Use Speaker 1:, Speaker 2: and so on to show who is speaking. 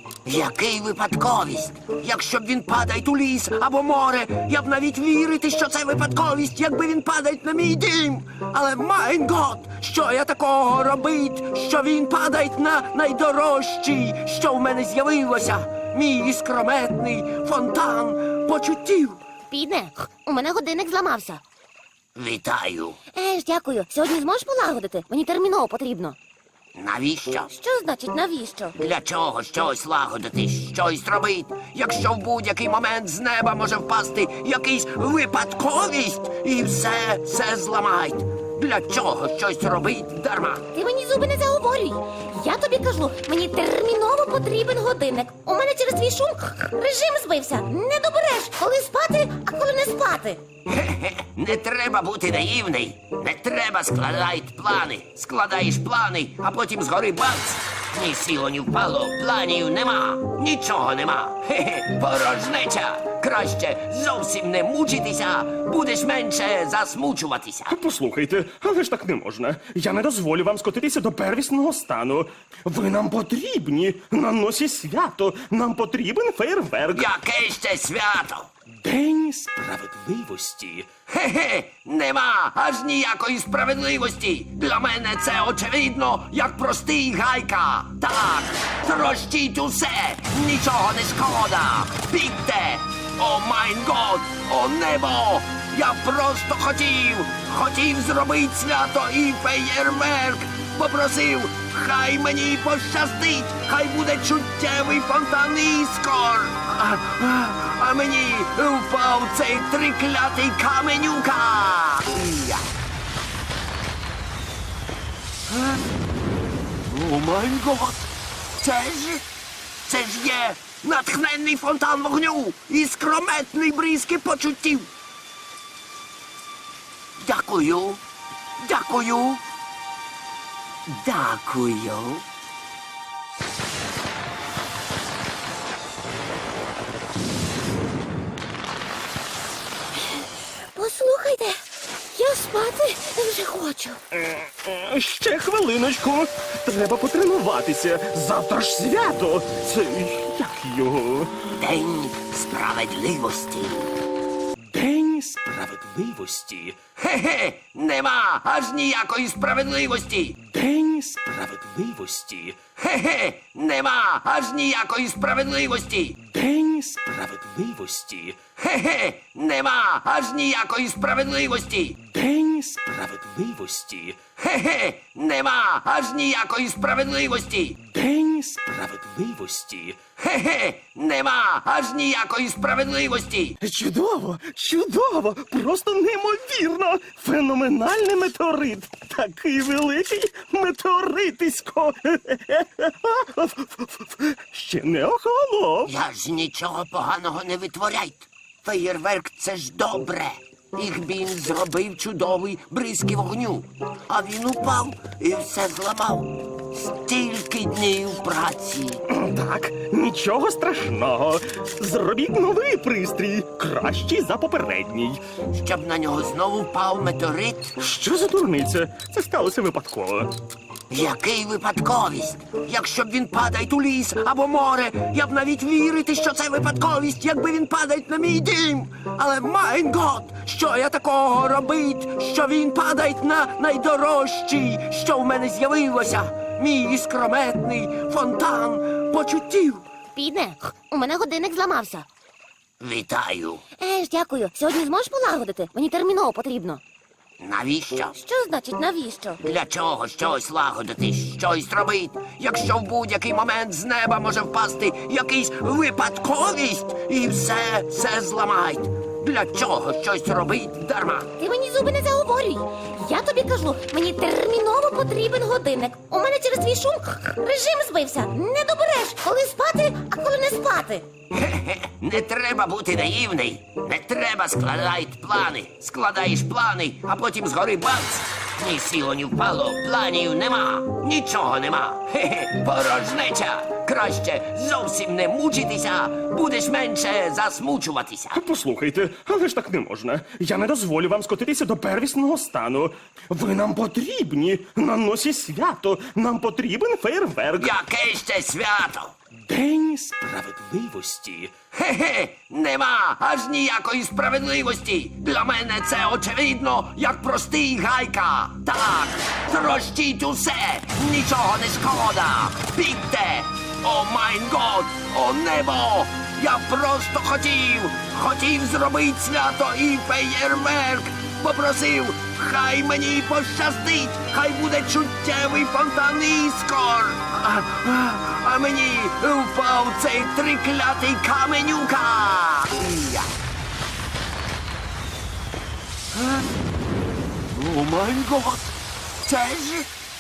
Speaker 1: Який випадковість? Якщо б він падає у ліс або море, я б навіть вірити, що це випадковість, якби він падає на мій дім. Але майн год, що я такого робить, що він падає на найдорожчий, що в мене з'явилося. Мій іскрометний фонтан почуттів.
Speaker 2: Піде, у мене годинник зламався.
Speaker 1: Вітаю.
Speaker 2: Еж, дякую. Сьогодні зможеш полагодити? Мені терміново потрібно.
Speaker 1: Навіщо?
Speaker 2: Що значить навіщо?
Speaker 1: Для чого щось лагодити, щось робить, якщо в будь-який момент з неба може впасти якийсь випадковість і все, все зламають. Для чого щось робить дарма?
Speaker 2: Ти мені зуби не заговорюй. Я тобі кажу, мені терміново потрібен годинник. У мене через твій шум режим збився. Не добереш, коли спати, а коли не спати.
Speaker 1: Хе-хе, не треба бути наївний. Не треба складати плани. Складаєш плани, а потім згори бац. Ні сіло, ні впало, планів нема, нічого нема. Хе-хе, порожнеча. Краще зовсім не мучитися, будеш менше засмучуватися.
Speaker 3: Послухайте, але ж так не можна. Я не дозволю вам скотитися до первісного стану. Ви нам потрібні на носі свято. Нам потрібен фейерверк.
Speaker 1: Яке ще свято?
Speaker 3: День справедливості.
Speaker 1: Хе-хе, нема аж ніякої справедливості. Для мене це очевидно, як простий гайка. Так, трощіть усе, нічого не шкода. Бігте! О майн год, о небо! Я просто хотів, хотів зробити свято і феєрверк. Попросив, хай мені пощастить, хай буде чуттєвий фонтан іскор. А, а, мені впав цей триклятий каменюка. О май гот! Це ж це ж є натхненний фонтан вогню і скрометний бризки почуттів. Дякую. Дякую. Дякую.
Speaker 2: Послухайте, я спати вже хочу.
Speaker 3: Ще хвилиночку. Треба потренуватися. Завтра ж свято. Це як його?
Speaker 1: День справедливості.
Speaker 3: День справедливості.
Speaker 1: Хе-хе, нема аж ніякої справедливості.
Speaker 3: День справедливості.
Speaker 1: Хе-хе, нема аж ніякої справедливості.
Speaker 3: День справедливості.
Speaker 1: Хе-хе, нема аж ніякої справедливості.
Speaker 3: День справедливості.
Speaker 1: Хе-хе, нема аж ніякої справедливості.
Speaker 3: День справедливості.
Speaker 1: Хе-хе, нема аж ніякої справедливості.
Speaker 3: Чудово, чудово, просто неймовірно. Феноменальний метеорит. Такий великий метеоритисько. Ще не охолонув.
Speaker 1: Я ж нічого поганого не витворяйте. Феєрверк це ж добре. Їх він зробив чудовий бризки вогню. А він упав і все зламав. Стільки днів праці.
Speaker 3: Так, нічого страшного. Зробіть новий пристрій, кращий за попередній.
Speaker 1: Щоб на нього знову впав метеорит.
Speaker 3: Що за дурниця? Це сталося випадково.
Speaker 1: Який випадковість? Якщо б він падає у ліс або море, я б навіть вірити, що це випадковість, якби він падає на мій дім. Але майн год, що я такого робить, що він падає на найдорожчий, що в мене з'явилося. Мій іскрометний фонтан почуттів.
Speaker 2: Піде, у мене годинник зламався.
Speaker 1: Вітаю.
Speaker 2: Еж, дякую. Сьогодні зможеш полагодити? Мені терміново потрібно.
Speaker 1: Навіщо?
Speaker 2: Що значить навіщо?
Speaker 1: Для чого щось лагодити, щось робити, якщо в будь-який момент з неба може впасти якийсь випадковість і все, все зламають. Для чого щось робить дарма?
Speaker 2: Ти мені зуби не заговорюй. Заговорюй. Я тобі кажу, мені терміново потрібен годинник. У мене через твій шум режим збився. Не добереш, коли спати, а коли не спати.
Speaker 1: Не треба бути наївний. Не треба складати плани. Складаєш плани, а потім згори бац. Ні сіло, ні впало, планів нема, нічого нема. Хе-хе, порожнеча. Краще зовсім не мучитися, будеш менше засмучуватися.
Speaker 3: Послухайте, але ж так не можна. Я не дозволю вам скотитися до первісного стану. Ви нам потрібні на носі свято. Нам потрібен фейерверк.
Speaker 1: Яке ще свято?
Speaker 3: День справедливості.
Speaker 1: Хе-хе, нема аж ніякої справедливості. Для мене це очевидно, як простий гайка. Так, трощіть усе, нічого не шкода. Бігте! О майн год, о небо! Я просто хотів, хотів зробити свято і феєрверк. Попросив, хай мені пощастить, хай буде чуттєвий фонтан іскор. А, а, мені впав цей триклятий каменюка. О май гот! Це ж